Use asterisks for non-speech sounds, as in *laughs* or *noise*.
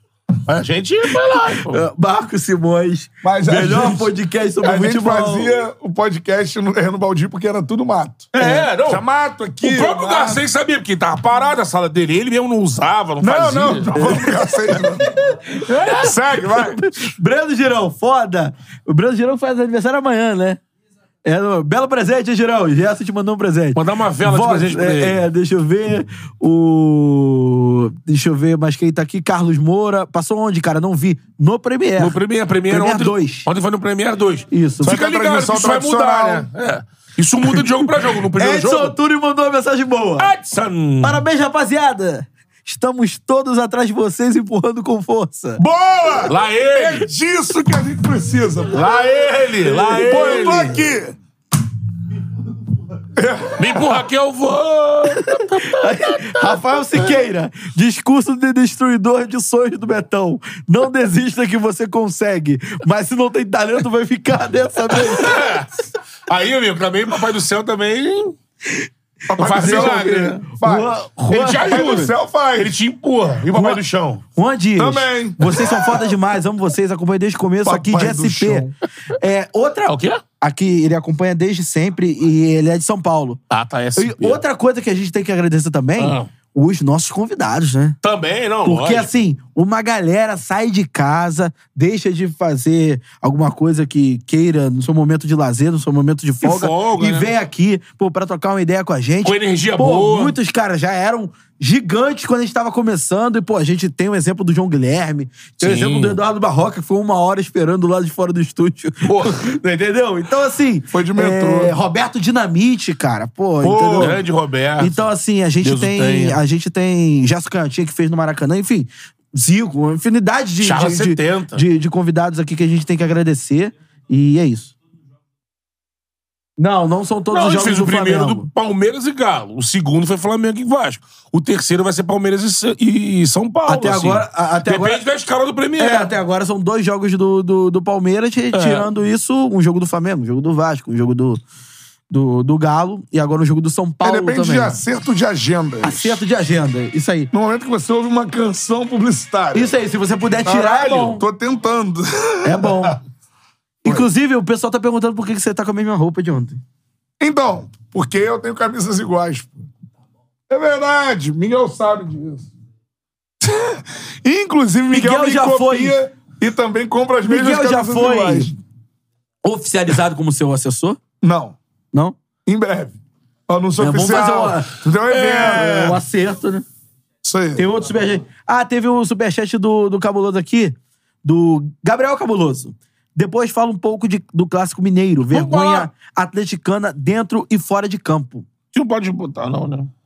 Mas a gente vai lá. pô. Uh, Marcos Simões. Mas a melhor gente- podcast sobre A gente futebol. fazia o podcast no terreno baldio porque era tudo mato. É, não. Tinha mato aqui. O próprio mato. Garcês sabia, porque tava parado a sala dele. Ele mesmo não usava, não, Não, fazia. não, não vamos pro Garcês, É. não. Segue, vai. *laughs* Brando Girão, foda. O Brando Girão faz aniversário amanhã, né? É, no- belo presente, hein, Girão? Gerson te mandou um presente. Mandar uma vela de Vox, presente pra é, ele. É, deixa eu ver. O. Deixa eu ver, mas quem tá aqui? Carlos Moura. Passou onde, cara? Não vi. No É. Premiere. No Premiere, Premiere Premiere ontem. dois. Ontem foi no Premiere 2. Isso. Só Fica que a ligado que transmissão isso vai mudar, tradicional- né? É. Isso muda de jogo pra jogo. No primeiro Edson jogo. Turi mandou uma mensagem boa. Edson! Parabéns, rapaziada. Estamos todos atrás de vocês, empurrando com força. *laughs* Boa! Lá É ele! disso que a gente precisa. pô. Lá ele! Lá ele! Pô, eu tô aqui. Me empurra que eu vou! *laughs* Rafael Siqueira, discurso de destruidor de sonhos do Betão. Não desista que você consegue, mas se não tem talento, vai ficar dessa vez. Aí, amigo, também Papai do Céu também Papai faz do céu, milagre, né? Faz. Juan, Juan, Ele te Papai do ajuda. céu faz. Ele te empurra. E o Papai Juan- do Chão? Juan Dias, Também. vocês são foda demais, amo vocês, acompanho desde o começo Papai aqui de do chão. SP. É, outra. É o quê? Aqui ele acompanha desde sempre e ele é assim, de São Paulo. Ah, tá. É E outra coisa que a gente tem que agradecer também, Ah. os nossos convidados, né? Também, não. Porque lógico. assim, uma galera sai de casa, deixa de fazer alguma coisa que queira no seu momento de lazer, no seu momento de folga, folga, e né? vem aqui, pô, pra trocar uma ideia com a gente. Com energia pô, boa. muitos caras já eram gigantes quando a gente tava começando e, pô, a gente tem o exemplo do João Guilherme, tem o Sim. exemplo do Eduardo Barroca, que foi uma hora esperando lá de fora do estúdio. Pô. Não Entendeu? Então assim... Foi de metrô. é, Roberto Dinamite, cara, pô, Pô, é entendeu? grande Roberto. Então, assim, a gente Deus o tem. tenha. A gente tem Gerson Cantinha que fez no Maracanã, enfim. Zico, uma infinidade de, Charla de, de- 70. de- de convidados aqui que a gente tem que agradecer. E é isso. Não, não são todos Não, a os gente jogos fez do o primeiro Flamengo. do Palmeiras e Galo. O segundo foi Flamengo e Vasco. O terceiro vai ser Palmeiras e Sa- e São Paulo. Até assim. agora- a- até Depende agora- da escala do Premier. É, até agora são dois jogos do, do, do É. Palmeiras, e tirando isso, um jogo do Flamengo, um jogo do Vasco, um jogo do, do, do Galo e agora um jogo do São É, Paulo depende também. de acerto de agenda. Acerto de agenda, isso aí. No momento que você ouve uma canção publicitária. Isso aí, se você puder tirar, é bom. Caralho, tô tentando. É bom. *laughs* Inclusive, o pessoal tá perguntando por que que você tá com a mesma roupa de ontem. Então, porque eu tenho camisas iguais. pô. É verdade, Miguel sabe disso. *laughs* Inclusive, Miguel, Miguel me já copia e também compra as mesmas Miguel já camisas foi. iguais. Oficializado como seu assessor? Não, Não? em breve. Anúncio É, vamos oficial. fazer uma- Deu um evento. É. O acerto, né? Isso aí. Tem outro superchat. Ah, teve um superchat do, do Cabuloso aqui, do Gabriel Cabuloso. Depois fala um pouco de- do clássico mineiro. Vergonha falar. atleticana dentro e fora de campo. Não pode botar, não, né?